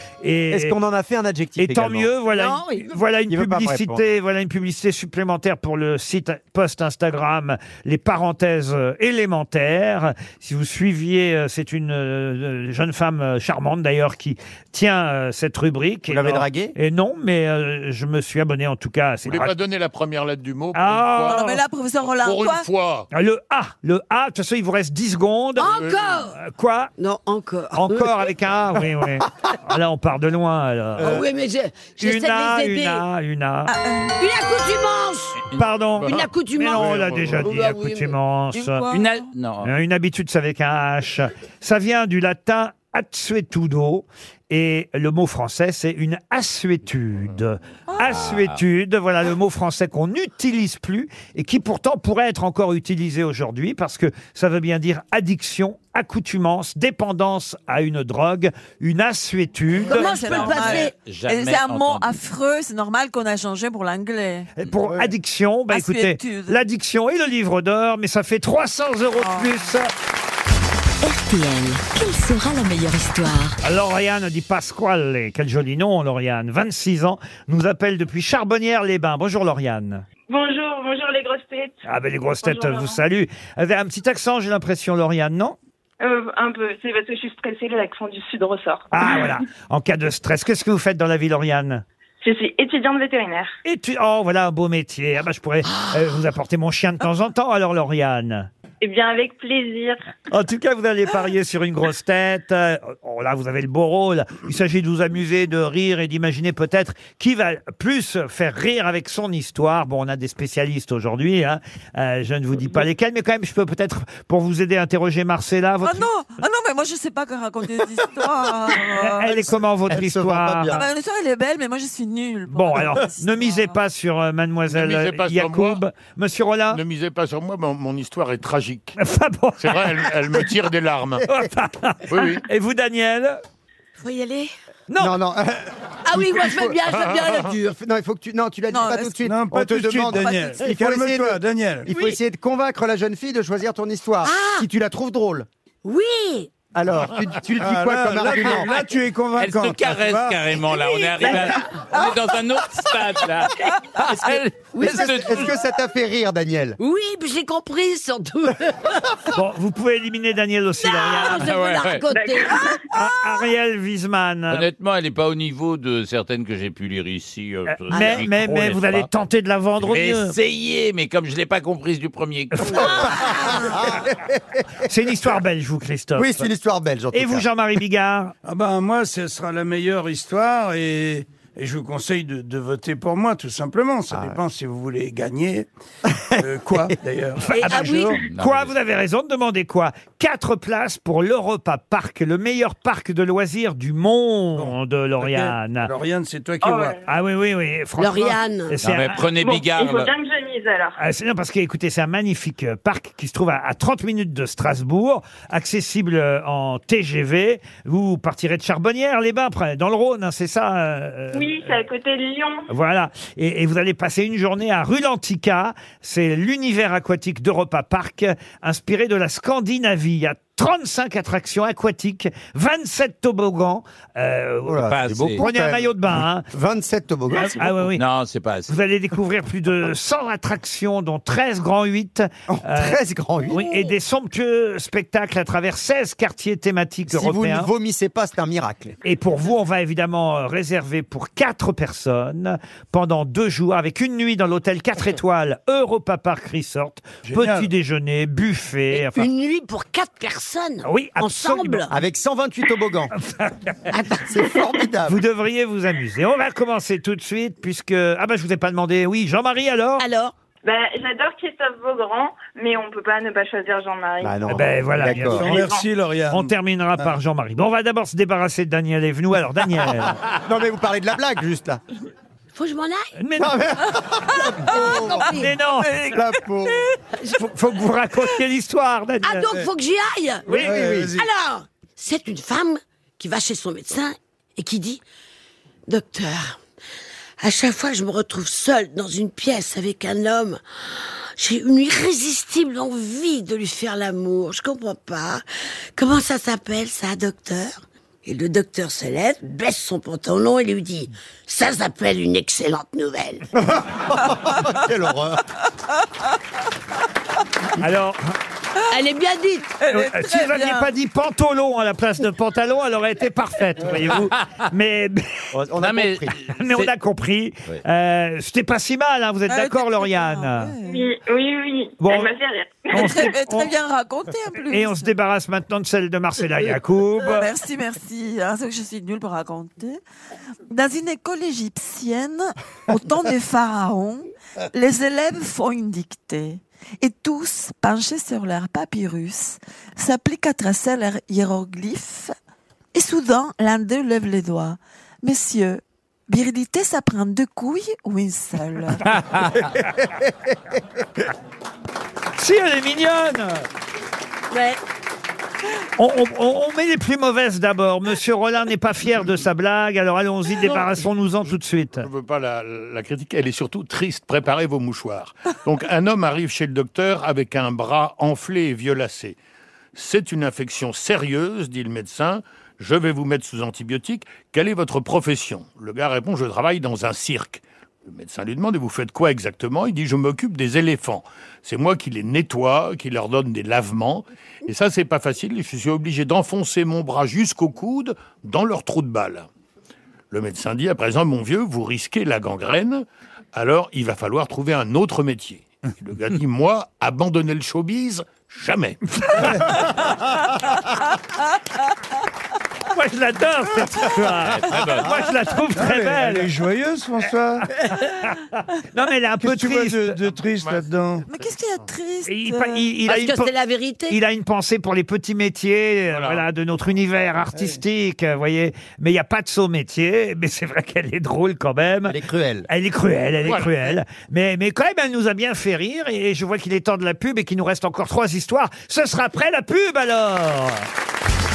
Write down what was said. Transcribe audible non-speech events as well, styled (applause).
Et- Est-ce qu'on en a fait un adjectif Et tant également mieux, voilà Non, une, il- voilà une il veut pas me publicité, voilà une publicité supplémentaire pour le site post Instagram, les parenthèses euh, élémentaires. Si vous suiviez, euh, c'est une euh, jeune femme euh, charmante d'ailleurs qui tient euh, cette rubrique. Vous l'avez draguée Et non, mais euh, je me suis abonné en tout cas à Vous cette voulez pas donner la première lettre du mot pour Ah. une fois Non, mais là, professeur Rollin, Pour quoi une fois. Ah, Le A, le A, de toute façon, il vous reste 10 secondes. Encore Euh, Quoi Non, encore. Encore avec un A, oui, (laughs) oui. Ah, Là, on part de loin, alors. Ah oui, mais j'ai- Euh, j'essaie une A, de les aider. Ah, euh. Une A, une A. Une accoutumance Pardon Ah. Une accoutumance. Mais non, on l'a déjà Oh, dit, bah oui, mais- accoutumance. Une quoi Une a- non. Euh, une habitude, c'est avec un H. Ça vient du latin atsuetudo. Et le mot français, c'est une assuétude. Ah. Assuétude, voilà le mot français qu'on n'utilise plus et qui pourtant pourrait être encore utilisé aujourd'hui parce que ça veut bien dire addiction, accoutumance, dépendance à une drogue, une assuétude. Comment je peux le passer Jamais C'est un mot entendu. affreux, c'est normal qu'on a changé pour l'anglais. Et Pour addiction, bah écoutez, Assuétude. l'addiction et le livre d'or, mais ça fait 300 euros de plus. RTL, quelle sera la meilleure histoire Lauriane dit Pasquale, quel joli nom, Lauriane, 26 ans, nous appelle depuis Charbonnières-les-Bains. Bonjour Lauriane. Bonjour, bonjour les grosses têtes. Ah ben les grosses têtes Bonjour, vous Laurent. saluent. Avec un petit accent, j'ai l'impression, Lauriane, non Euh, un peu, c'est parce que je suis stressée, l'accent du sud ressort. Ah voilà, en cas de stress, qu'est-ce que vous faites dans la vie, Lauriane (laughs) Je suis étudiante vétérinaire. Et tu... Oh voilà un beau métier, ah ben, je pourrais euh, vous apporter mon chien de temps en temps alors, Lauriane. Eh bien, avec plaisir. En tout cas, vous allez parier sur une grosse tête. Euh, Oh là, vous avez le beau rôle. Il s'agit de vous amuser, de rire et d'imaginer peut-être qui va plus faire rire avec son histoire. Bon, on a des spécialistes aujourd'hui. hein. Euh, je ne vous dis pas lesquels, mais quand même, je peux peut-être, pour vous aider, interroger Marcella. Ah Votre... non, ah non, mais moi je sais pas que raconter (laughs) des histoires. Elle est comment votre histoire Ah bah, l'histoire, elle est belle, mais moi je suis nulle. pour Bon, raconter alors, des ne misez pas sur euh, mademoiselle Ne misez pas euh, sur Yacoub. Monsieur Rollin Ne misez pas sur moi, mon, mon histoire est (laughs) tragique. bon. C'est vrai, elle, elle me tire des (laughs) larmes. Oui, oui. Et vous, Daniel Faut y aller Non, non, (laughs) Ah oui, moi je veux bien, je veux bien le dur. (laughs) Non, il faut que tu. Non, tu l'as dit Non, pas est-ce- tout de suite. Non, pas On te tout de suite, demande- Daniel. Il faut essayer Calme-toi, de- Daniel. Il faut Oui. essayer de convaincre la jeune fille de choisir ton histoire. Si tu la trouves drôle. Ah. Oui. Alors, tu, tu le dis Ah, quoi là, comme là, argument tu- là, tu es Elle convaincante. se caresse carrément là, on est arrivé à- on est dans un autre stade là. Est-ce que, Elle- Ah, est-ce que- est-ce que ça t'a fait rire, Daniel Oui, puis j'ai compris surtout. (laughs) Bon, vous pouvez éliminer Daniel aussi, Lauriane. je veux la raconter. Ah, Ariel Wiesman. Honnêtement, elle n'est pas au niveau de certaines que j'ai pu lire ici. euh, sur ce Mais, micro, mais, mais n'est-ce vous allez pas tenter de la vendre au J'ai mieux. essayé, mais comme je ne l'ai pas comprise du premier coup. C'est une histoire belge, vous, Christophe. Oui, c'est une histoire belge, en tout Et vous, cas. Jean-Marie Bigard Ah ben moi, ce sera la meilleure histoire et, et je vous conseille de, de voter pour moi, tout simplement. Ça dépend si vous voulez gagner. Euh, quoi, d'ailleurs Ah, bah, je- Quoi, vous avez raison de demander quoi Quatre places pour l'Europa Park, le meilleur parc de loisirs du monde, Lauriane. Lauriane, c'est toi qui vois. Ah oui, oui, oui. franchement, c'est Non, mais un- prenez Bigard. Il faut là. bien que je mise alors. Ah, c'est non, parce que, écoutez, c'est un magnifique euh, parc qui se trouve à, à 30 minutes de Strasbourg, accessible euh, en TGV. Vous, vous partirez de Charbonnières, les bains, près- dans le Rhône, hein, c'est ça euh, Oui, c'est à côté de Lyon. Voilà. Et, et vous allez passer une journée à Rulantica. C'est l'univers aquatique d'Europa Park, inspiré de la Scandinavie. Il y a 35 attractions aquatiques, 27 toboggans. Euh, Pas vous assez. prenez un maillot de bain. hein. 27 toboggans. Ah, ah oui, oui. Non, c'est pas assez. Vous allez découvrir plus de 100 attractions, dont 13 grands 8. 13 Oh, grands 8 Oui, et des somptueux spectacles à travers 16 quartiers thématiques Si vous européens. ne vomissez pas, c'est un miracle. Et pour vous, on va évidemment euh, réserver pour quatre personnes pendant deux jours avec une nuit dans l'hôtel 4 étoiles Europa Park Resort. Petit déjeuner, buffet. enfin, Une nuit pour quatre personnes Ah Oui, absolument. ensemble. Avec 128 (laughs) toboggans. C'est formidable. Vous devriez vous amuser. On va commencer tout de suite puisque... Ah ben, je vous ai pas demandé. Oui, Jean-Marie alors Alors Ben, j'adore Christophe Beaugrand, mais on peut pas ne pas choisir Jean-Marie. Ah Eh Ben voilà, bien sûr. Merci, Lauriane. On terminera par Jean-Marie. Bon, on va d'abord se débarrasser de Daniel Evenou. Alors, Daniel. (laughs) non, mais vous parlez de la blague, juste là. Faut que je m'en aille (laughs) Ah, Mais non. Mais non faut, faut que vous racontiez l'histoire, Daniel. Ah donc, faut que j'y aille Oui, oui, oui. vas-y. Alors, c'est une femme qui va chez son médecin et qui dit « Docteur, à chaque fois que je me retrouve seule dans une pièce avec un homme, j'ai une irrésistible envie de lui faire l'amour. Je comprends pas. Comment ça s'appelle, ça, docteur ?» Et le docteur se lève, baisse son pantalon et lui dit « Ça s'appelle (laughs) (laughs) une excellente nouvelle Quelle horreur Alors, Elle est bien dite euh, si vous n'aviez pas dit pantalon à la place de pantalon, elle aurait été parfaite, voyez-vous. Mais, on (laughs) a mais, compris. mais on a compris. Euh, C'était pas si mal, hein, vous êtes Ah, d'accord, c'était Lauriane Oui, oui, oui. Bon. Elle m'a fait rire. (laughs) On se- très, on- très bien raconté en plus. Euh, Et on se débarrasse maintenant de celle de Marcella Yacoub. Merci, merci. Ah, c'est que je suis nulle pour raconter. Dans une école égyptienne, au temps des pharaons, les élèves font une dictée. Et tous, penchés sur leur papyrus, s'appliquent à tracer leurs hiéroglyphes. Et soudain, l'un d'eux lève les doigts. Messieurs, Birdité, ça prend deux couilles ou une seule Si, elle est mignonne Ouais. On, on- on- on met les plus mauvaises d'abord. Monsieur Rollin n'est pas fier de sa blague, alors allons-y, débarrassons-nous-en tout de suite. Je ne veux pas la, la critiquer, elle est surtout triste. Préparez vos mouchoirs. Donc, un homme arrive chez le docteur avec un bras enflé et violacé. C'est une infection sérieuse, dit le médecin. Je vais vous mettre sous antibiotiques. Quelle est votre profession Le gars répond Je travaille dans un cirque. Le médecin lui demande Et vous faites quoi exactement Il dit Je m'occupe des éléphants. C'est moi qui les nettoie, qui leur donne des lavements. Et ça, c'est pas facile. Je suis obligé d'enfoncer mon bras jusqu'au coude dans leur trou de balle. Le médecin dit à présent, mon vieux, vous risquez la gangrène, alors il va falloir trouver un autre métier. Et le gars dit, moi, abandonner le showbiz, jamais. Ah Moi, je l'adore, cette histoire. Moi, je la trouve Ah, très mais belle. Elle est joyeuse, François. Non, mais elle est un peu Qu'est-ce que tu vois triste. de, de triste là-dedans Mais qu'est-ce qu'il y a de triste Bah, euh Il, pa- il- il a Parce une que pe- c'est la vérité. il a une pensée pour les petits métiers, euh, voilà, de notre univers artistique, euh, voyez. Mais il n'y a pas de saut métier. Mais c'est vrai qu'elle est drôle quand même. Elle est cruelle. Elle est cruelle, elle est Voilà. cruelle. Mais, mais quand même, elle nous a bien fait rire. Et je vois qu'il est temps de la pub et qu'il nous reste encore trois histoires. Ce sera après la pub alors.